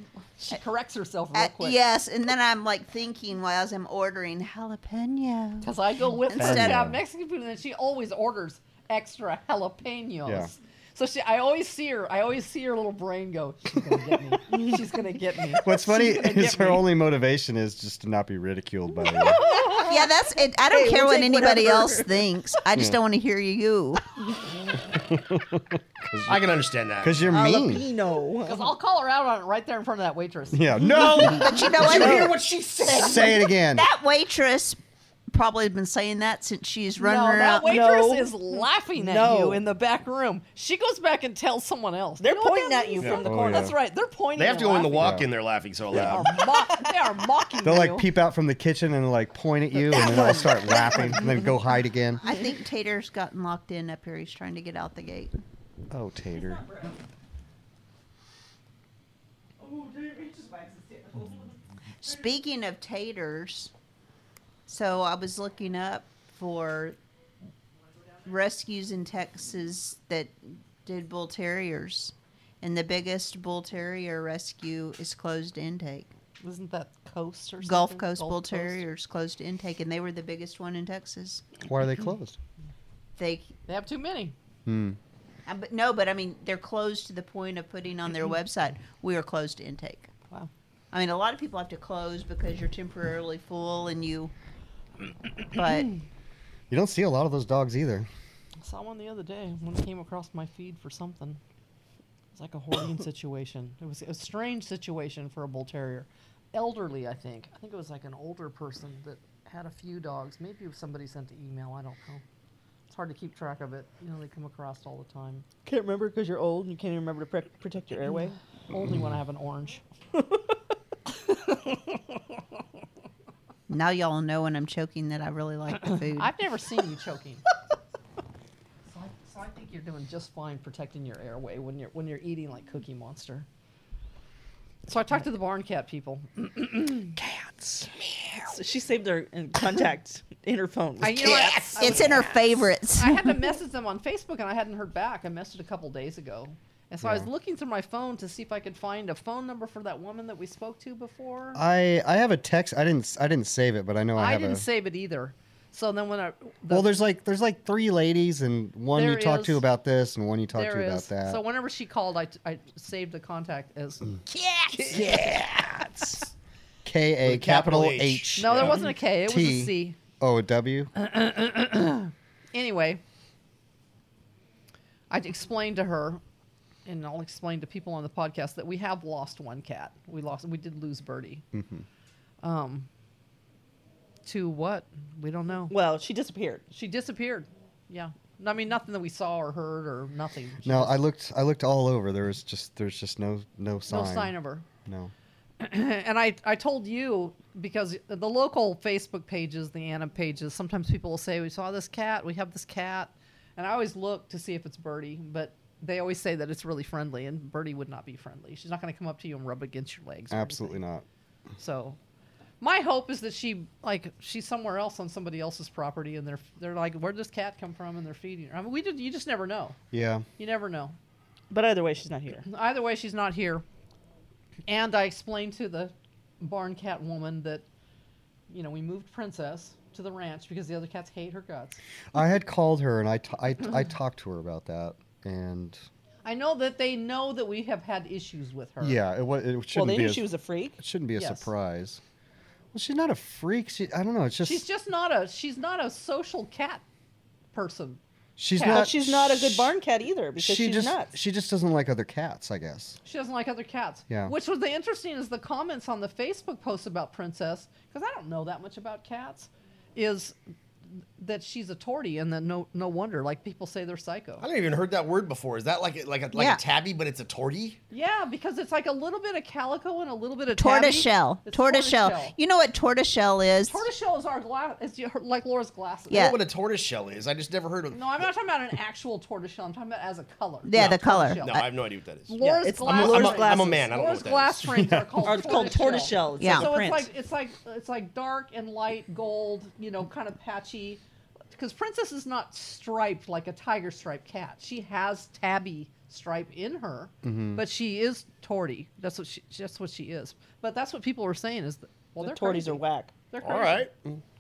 She corrects herself real at, quick. yes, and then I'm like thinking while I'm ordering jalapeno. Because I go with her Instead to of- have Mexican food, and then she always orders extra jalapenos. Yeah. So she, I always see her. I always see her little brain go. She's gonna get me. She's gonna get me. What's funny She's gonna is get her me. only motivation is just to not be ridiculed by you. Yeah, that's it. I don't Hey, care we'll what take anybody whatever. else thinks. I just don't want to hear you. I can understand that. Because you're Oh, mean. Because Jalapeno. I'll call her out on it right there in front of that waitress. Yeah. No. Oh, But you know Did you hear what? what she said? Say it again. That waitress probably has been saying that since she's No, running that around. waitress No. is laughing at No. you in the back room. She goes back and tells someone else. They're You know what pointing that at you means? from the Yeah. Oh, corner. yeah. That's right. They're pointing. They have to go in and the laughing. walk Yeah. in. They're laughing so They are, loud. mock- they are mocking They'll you. like peep out from the kitchen and like point at you, and then I'll start laughing, and then go hide again. I think Tater's gotten locked in up here. He's trying to get out the gate. Oh, Tater. Speaking of taters, so I was looking up for rescues in Texas that did bull terriers, and the biggest bull terrier rescue is closed intake. Isn't that coast or something? Gulf Coast bull Coast? terriers closed intake, and they were the biggest one in Texas. Why are they closed? They, They have too many. Hmm. uh, but no, but I mean they're closed to the point of putting on their website we are closed to intake. Wow. I mean, a lot of people have to close because you're temporarily full and you. But You don't see a lot of those dogs either. I saw one the other day when it came across my feed for something. It's like a hoarding situation. It was a strange situation for a bull terrier. Elderly, I think. I think it was like an older person that had a few dogs. Maybe somebody sent an email. I don't know. It's hard to keep track of it. You know, they come across all the time. Can't remember because you're old and you can't even remember to pre- protect your airway. Only when I have an orange. Now y'all know when I'm choking that I really like the food. I've never seen you choking. so, I, so I think you're doing just fine protecting your airway when you're when you're eating like Cookie Monster. So I talked to the barn cat people. So she saved her in contact in her phone. I, you know, I- I it's was- in her favorites. I had to message them on Facebook and I hadn't heard back. I messaged a couple days ago. And so I was looking through my phone to see if I could find a phone number for that woman that we spoke to before. I I have a text. I didn't I didn't save it, but I know I, I have didn't a. save it either. So then when I the- well, there's like there's like three ladies, and one you There talk to is. about this, and one you talk there to about is- that. Mm. So whenever she called, I, t- I saved the contact as K A With a capital capital H. H no, there wasn't a K, it was T. a C. O W. anyway, I explained to her, and I'll explain to people on the podcast that we have lost one cat. We lost, we did lose Birdie. Um, to what? We don't know. well, she disappeared. She disappeared. Yeah, I mean nothing that we saw or heard or nothing. She No, just- I looked I looked all over. There was just there's just no no sign. no sign of her. No. and I, I told you because the local Facebook pages, the Anna pages, sometimes people will say, We saw this cat, we have this cat. And I always look to see if it's Birdie, but they always say that it's really friendly, and Birdie would not be friendly. She's not going to come up to you and rub against your legs. or Absolutely not. anything. So. My hope is that she like she's somewhere else on somebody else's property, and they're they're like, where'd this cat come from? And they're feeding her. I mean, we did. You just never know. Yeah. You never know. But either way, she's not here. Either way, she's not here. And I explained to the barn cat woman that, you know, we moved Princess to the ranch because the other cats hate her guts. I had called her and I ta- I I talked to her about that and I know that they know that we have had issues with her. yeah, it was it shouldn't Well, they be knew a, she was a freak. it shouldn't be a Yes. surprise. Well, she's not a freak. She, I don't know. It's just She's just not a she's not a social cat person. she's cat. not But she's not a good sh- barn cat either because she she's just nuts. she just doesn't like other cats, I guess. She doesn't like other cats. Yeah. Which was the interesting is the comments on the Facebook post about Princess, because I don't know that much about cats, is that she's a tortie and that no no wonder. Like people say they're psycho. I haven't even heard that word before. Is that like a, like a, like Yeah. a tabby, but it's a tortie? Yeah, because it's like a little bit of calico and a little bit of tabby. tortoiseshell. It's Tortoiseshell. You know what tortoiseshell is? Tortoiseshell is our glass. It's your, like Laura's glasses. I Yeah. know what a tortoise shell is. I just never heard of. No, I'm not talking about an actual tortoiseshell. I'm talking about as a color. Yeah, the color. tortoiseshell. No, I have no idea what that is. Laura's it's- I'm a- glass. I'm a- I'm a man, I don't know Laura's what that glass is. frames are called Or it's called tortoiseshell. It's Yeah. like a So it's print. like it's like it's like dark and light gold. You know, kind of patchy. Because Princess is not striped like a tiger stripe cat. She has tabby stripe in her, Mm-hmm. but she is tortie. That's what she. That's what she is. But that's what people were saying is that well, the they're torties crazy. are whack. They're crazy. All right.